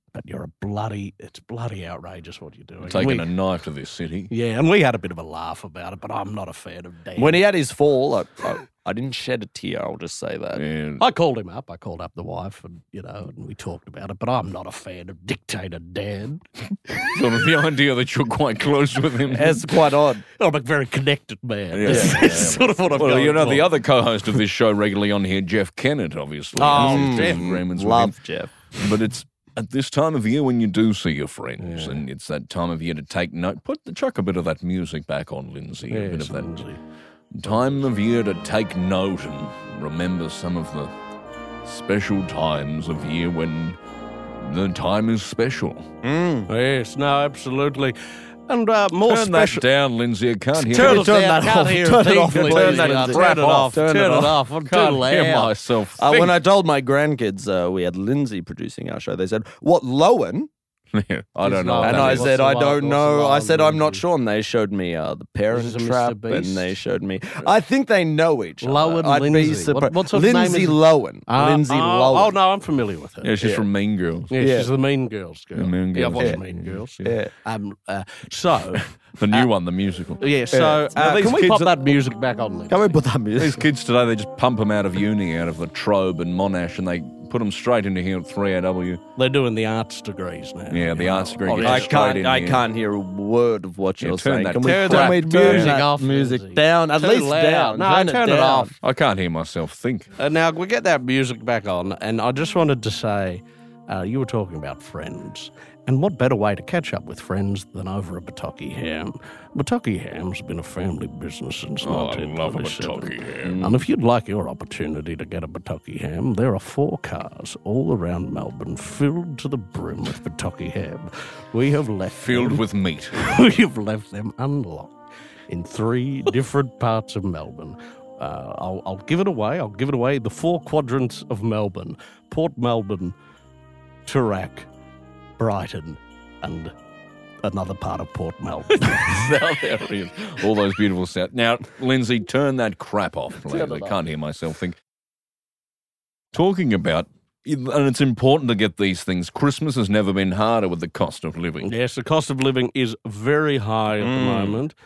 but you're a bloody. It's bloody outrageous what you're doing." Taking And we- a knife to this city. yeah, and we had a bit of a laugh about it, but I'm not a fan of Dan. When he had his fall, I, I, I didn't shed a tear. I'll just say that. And I called him up. I called up the wife, and you know, and we talked about it. But I'm not a fan of dictator Dan. sort of the idea that you're quite close with him. That's quite odd. I'm a very connected man. Yeah, That's yeah, sort of what I'm well, going you know, the for. other co-host of this show regularly on here, Jeff Kennett, obviously. Oh, has his Jeff. disagreements with Love Jeff. him. But it's at this time of year when you do see your friends, and it's that time of year to take note. Put the chuck a bit of that music back on, Lindsay. a bit of that time of year to take note and remember some of the special times of year when the time is special. Yes, no, absolutely. And uh, more Turn special. that down, Lindsay. I can't hear. Turn it. us down. that Can't off. hear a Turn it thing, off, please. please. Turn it Yeah, off. turn Turn it it off. off. Turn Turn it it off. off. I'm Can't hear loud. myself. Uh, when think. I told my grandkids uh, we had Lindsay producing our show, they said, "What Lowen?" I don't know. Well, and that I is- said, "I what's the don't line- know." I what's the said, line "I'm not music? sure." And they showed me uh, the This Parent is a Mr. Trap, Beast? and they showed me. I think they know each other. Lowen I'd Be Lindsay. What- surprised. what sort of name Lindsay is it? Lowen. Uh, Lindsay oh, Lowen. Oh no, I'm familiar with her. Yeah, she's from Mean Girls. Yeah, Yeah. she's the Mean Girls girl. The Mean Yeah, Girls. I've watched Yeah. Mean Girls. Yeah. Um, uh, so, The new one, the musical. yeah, so Now, uh, these can we kids pop are- that music back on? Lindsay? Can we put that music? These kids today, they just pump them out of uni, out of the Trobe and Monash, and they put them straight into here at 3AW. They're doing the arts degrees now. Yeah, the arts degree. Oh, gets yeah. I straight can't. in I here. can't hear a word of what Yeah, you're turn saying. that can we, crap can we down. turn Music that off, music Lindsay. down? At Too least loud. down. No, turn it down. off. I can't hear myself think. Uh, now we get that music back on, and I just wanted to say, uh, you were talking about friends, and what better way to catch up with friends than over a Bataki ham? Bataki ham's been a family business since Oh, I love a 1927. Bataki ham. And if you'd like your opportunity to get a Bataki ham, there are four cars all around Melbourne filled to the brim with Bataki ham. We have left Filled them- with meat. We've left them unlocked in three different parts of Melbourne. Uh, I'll, I'll give it away. I'll give it away. The four quadrants of Melbourne Port Melbourne, Turak, Brighton, and another part of Port Melbourne. Now there it is. All those beautiful sounds. Now, Lindsay, turn that crap off, please. I can't hear myself think. Talking about, and it's important to get these things. Christmas has never been harder with the cost of living. yes, the cost of living is very high at Mm. the moment.